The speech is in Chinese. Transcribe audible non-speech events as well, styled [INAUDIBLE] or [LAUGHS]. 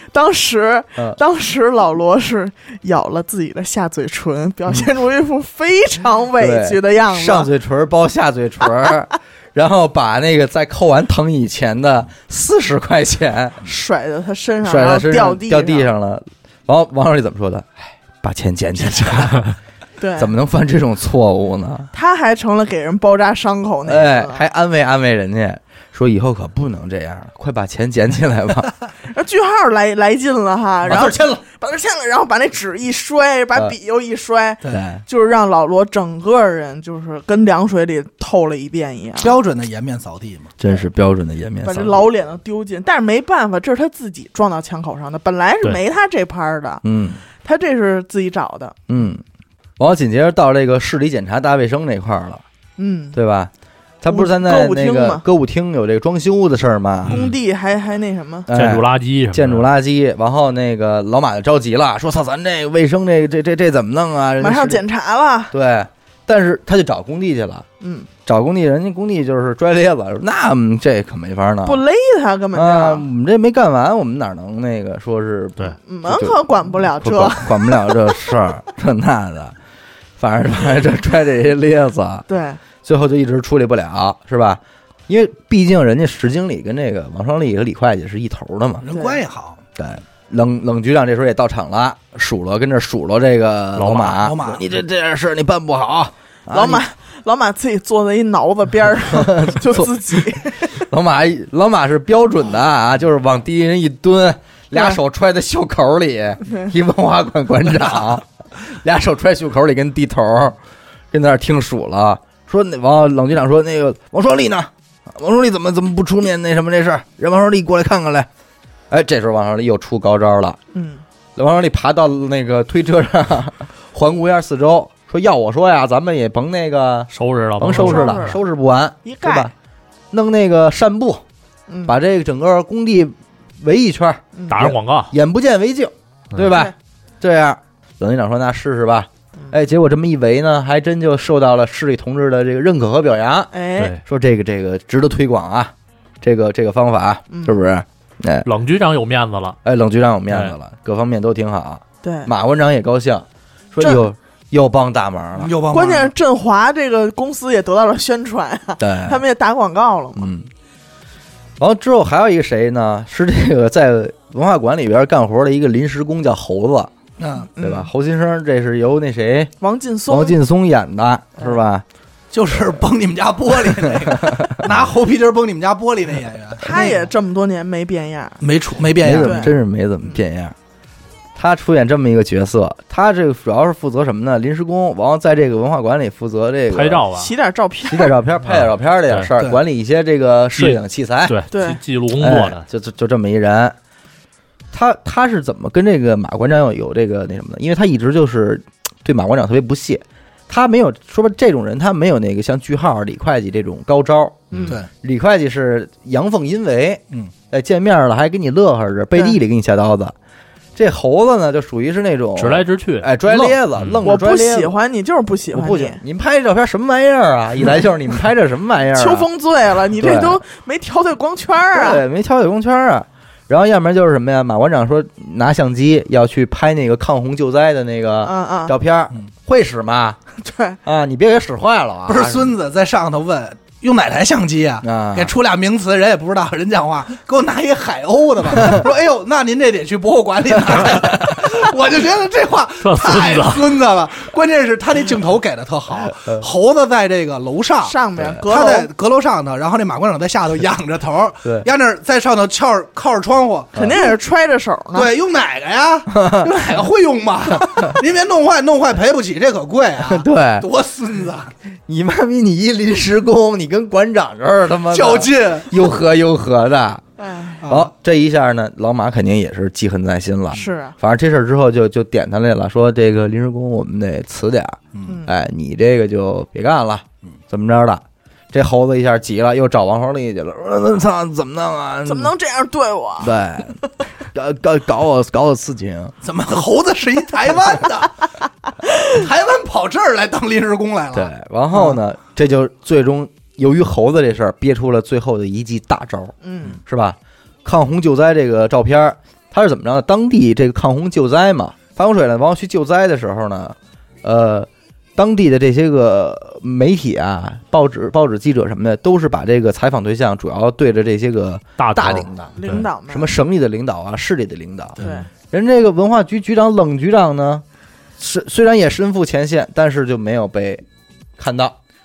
当时嗯当时老罗是咬了自己的下嘴唇，表现出一副非常委屈的样上子。嘴唇包下嘴唇 [LAUGHS] 儿，然后把那个在扣完藤椅前的四十块钱甩在他身上，甩然在后身嗯掉上地掉地，上了。王王老师怎么说的？哎，把钱捡起来， [LAUGHS] 对，怎么能犯这种错误呢？他还成了给人包扎伤口那哎个，了？还安慰安慰人家，说以后可不能这样，快把钱捡起来 [LAUGHS] 吧。然后句号来来劲了哈，然后签了，把他签了，然后把那纸一摔，把呃笔又一摔，对，就是让老罗整个人就是跟凉水里透了一遍一样， [LAUGHS] 标准的颜面扫地嘛。真是标准的颜面把扫这地。老脸都丢尽。但是没办法，这是他自己撞到枪口上的，本来是对没他这拍儿的，嗯他这是自己找的。嗯，然后紧接着到这个市里检查大卫生这块儿了，嗯，对吧？他不是咱歌在舞那厅个嘛歌舞厅有这个装修的事儿吗？工地还还那什么， [LAUGHS] 哎嗯建筑垃圾什么的，建筑垃圾，然后那个老马就着急了，说：“操，咱这个卫生这这这这怎么弄啊？人家马上市里检查了。对，但是他就找工地去了，嗯，找工地，人家工地就是拽咧子，那我们这可没法弄不勒他根本啊，我就们这没干完，我们哪能那个说是对嗯门可管不了这管。管不了这事儿 [LAUGHS] 这那的，反正反正这拽这些咧子，啊对，最后就一直处理不了，是吧？因为毕竟人家石经理跟这个王双立和李会计是一头的嘛，人关系好，对，冷冷局长这时候也到场了，数落跟这数落这个老马，马老马你这这件事你办不好。啊老马你老马自己坐在一挠子边儿上，就自己老马，老马是标准的啊，就是往敌人一蹲，俩手揣在袖口里， [LAUGHS] 一文化馆馆长，俩手揣袖口里跟低头，跟那儿听数了。说那王冷局长说那个王双立呢？王双立怎么怎么不出面那什么这事儿？让王双立过来看看来。哎，这时候王双立又出高招了。嗯，王双立爬到那个推车上，环顾一下四周，说：“要我说呀，咱们也甭那个，收拾了，甭收拾收拾了，了收拾不完，一对吧盖，？弄那个扇布，嗯，把这个整个工地围一圈，嗯打上广告，眼不见为净，嗯对吧对？嗯这样，冷局长说：那试试吧。哎，结果这么一围呢，还真就受到了市里同志的这个认可和表扬，哎，对，说这个这个值得推广啊，这个这个方法嗯是不是？哎冷局长有面子了，哎，冷局长有面子了，各方面都挺好。对，马馆长也高兴，说这又又帮大忙了。又帮忙关键是振华这个公司也得到了宣传啊，对，他们也打广告了嘛。嗯。然后之后还有一个谁呢？是这个在文化馆里边干活的一个临时工，叫猴子，嗯，对吧？侯新生，这是由那谁王劲松，王劲松演的，嗯是吧？就是崩你们家玻璃那 [LAUGHS] 个，拿猴皮筋儿崩你们家玻璃那演员，他也这么多年没变样儿，没出没变没样怎对么，真是没怎么变样。他出演这么一个角色，他这个主要是负责什么呢？临时工，然后在这个文化馆里负责这个拍照吧，啊洗点照片洗点照片、拍点照片这点事对儿，对管理一些这个摄影器材，对哎对记记录工作哎的，就就就这么一人。他他是怎么跟这个马馆长有有这个那什么的？因为他一直就是对马馆长特别不屑，他没有说吧，这种人他没有那个像句号、李会计这种高招。嗯，对李会计是阳奉阴违，嗯，哎，见面了还给你乐呵着，背地里给你下刀子。这猴子呢，就属于是那种直来直去，哎拽咧子，嗯愣我着拽不咧喜子。欢你，就是不喜我欢不你行，。你们拍这照片什么玩意儿啊？一来就是你们拍这什么玩意儿、啊？ [LAUGHS] 秋风醉了，你对这都没调对光圈儿啊！对，没挑起光圈啊。然后要不然就是什么呀？马馆长说拿相机要去拍那个抗洪救灾的那啊个嗯嗯，照片儿，嗯会使吗？对，啊，你别给使坏了啊！不是孙子在上头问用哪台相机啊？啊给，出俩名词，人也不知道，人讲话给我拿一海鸥的吧。说，哎呦，那您这得去博物馆里拿来。 [LAUGHS] 我就觉得这话这孙太子孙子了，关键是他那镜头给的特好。猴子在这个楼上，上面阁他在楼阁楼上头，然后那马馆长在下头仰着头，对压那儿在上头翘着靠着窗户。肯定也是揣着手呢。对，用哪个呀？用哪个会用吗？ [LAUGHS] 您别弄坏，弄坏赔不起，这可贵啊！ [LAUGHS] [LAUGHS] 对多孙子，你妈逼，你一临时工，你跟馆长这儿他妈的较劲。又和又和的。哎，啊好、这一下呢，老马肯定也是记恨在心了。是啊，反正这事儿之后就就点他来了，说这个临时工我们得辞点儿，嗯哎，你这个就别干了，怎么着的？这猴子一下急了，又找王双立去了，说操，怎么弄啊？怎么能这样对我？对，搞搞搞我搞我事情？怎么猴子是一台湾的？台湾跑这儿来当临时工来了？对，然后呢，这就最终由于猴子这事儿憋出了最后的一记大招，嗯是吧？抗洪救灾这个照片儿，它是怎么着呢？当地这个抗洪救灾嘛，发洪水了，然后去救灾的时候呢，呃，当地的这些个媒体啊、报纸、报纸记者什么的，都是把这个采访对象主要对着这些个大大头领导，对领导们什么省里的领导啊、市里的领导，对，人这个文化局局长冷局长呢，是虽然也身负前线，但是就没有被看到。